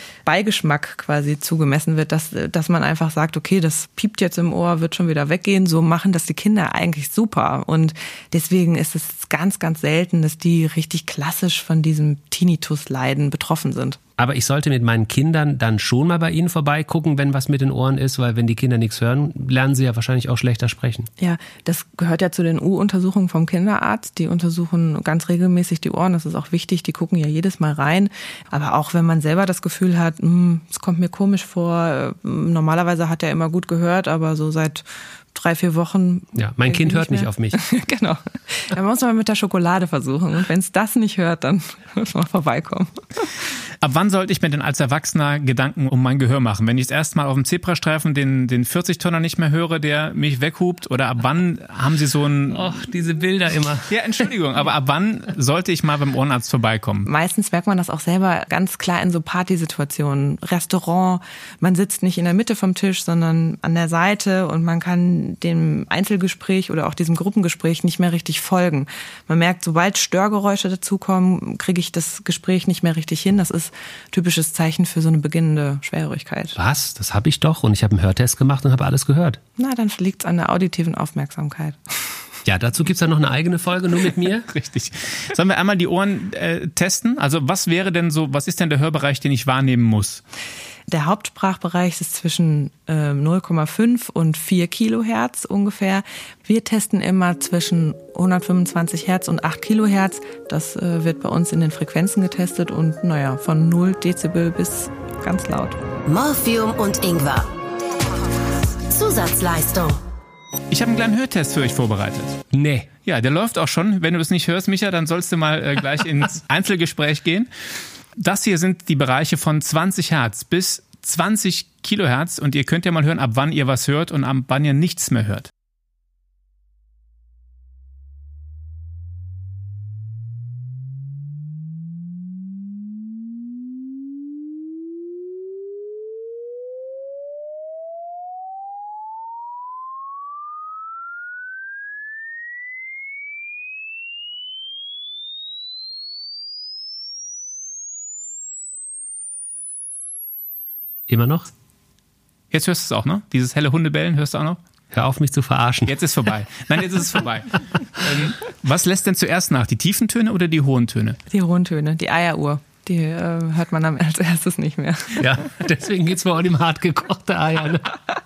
Beigeschmack quasi zugemessen wird, dass, dass man einfach sagt, okay, das piept jetzt im Ohr, wird schon wieder weggehen. So machen das die Kinder eigentlich super. Und deswegen ist es ganz, ganz selten, dass die richtig klassisch von diesem Tinnitus-Leiden betroffen sind. Aber ich sollte mit meinen Kindern dann schon mal bei ihnen vorbeigucken, wenn was mit den Ohren ist, weil wenn die Kinder nichts hören, lernen sie ja wahrscheinlich auch schlechter sprechen. Ja, das gehört ja zu den U-Untersuchungen vom Kinderarzt. Die untersuchen ganz regelmäßig die Ohren. Das ist auch wichtig. Die gucken ja jedes Mal rein. Aber auch wenn man selber das Gefühl hat, hm, es kommt mir komisch vor. Normalerweise hat er immer gut gehört, aber so seit drei, vier Wochen. Ja, mein Kind hört nicht, nicht auf mich. genau. Da muss man mit der Schokolade versuchen. Und wenn es das nicht hört, dann muss man vorbeikommen. Ab wann sollte ich mir denn als Erwachsener Gedanken um mein Gehör machen? Wenn ich das erste Mal auf dem Zebrastreifen den, den 40-Tonner nicht mehr höre, der mich weghupt? Oder ab wann haben Sie so ein... Och, diese Bilder immer. Ja, Entschuldigung, aber ab wann sollte ich mal beim Ohrenarzt vorbeikommen? Meistens merkt man das auch selber ganz klar in so Partysituationen. Restaurant, man sitzt nicht in der Mitte vom Tisch, sondern an der Seite und man kann dem Einzelgespräch oder auch diesem Gruppengespräch nicht mehr richtig folgen. Man merkt, sobald Störgeräusche dazukommen, kriege ich das Gespräch nicht mehr richtig hin. Das ist typisches Zeichen für so eine beginnende Schwerhörigkeit. Was? Das habe ich doch und ich habe einen Hörtest gemacht und habe alles gehört. Na, dann liegt es an der auditiven Aufmerksamkeit. Ja, dazu gibt es ja noch eine eigene Folge nur mit mir. Richtig. Sollen wir einmal die Ohren äh, testen? Also was wäre denn so, was ist denn der Hörbereich, den ich wahrnehmen muss? Der Hauptsprachbereich ist zwischen äh, 0,5 und 4 Kilohertz ungefähr. Wir testen immer zwischen 125 Hertz und 8 Kilohertz. Das äh, wird bei uns in den Frequenzen getestet und naja, von 0 Dezibel bis ganz laut. Morphium und Ingwer. Zusatzleistung. Ich habe einen kleinen Hörtest für euch vorbereitet. Nee. Ja, der läuft auch schon. Wenn du das nicht hörst, Micha, dann sollst du mal äh, gleich ins Einzelgespräch gehen. Das hier sind die Bereiche von 20 Hertz bis 20 Kilohertz und ihr könnt ja mal hören, ab wann ihr was hört und ab wann ihr nichts mehr hört. Immer noch? Jetzt hörst du es auch, ne? Dieses helle Hundebellen hörst du auch noch? Hör auf, mich zu verarschen. Jetzt ist vorbei. Nein, jetzt ist es vorbei. ähm, was lässt denn zuerst nach? Die tiefen Töne oder die hohen Töne? Die hohen Töne, die Eieruhr. Die äh, hört man als erstes nicht mehr. Ja, deswegen geht es bei dem hart gekochte Eier. Ne?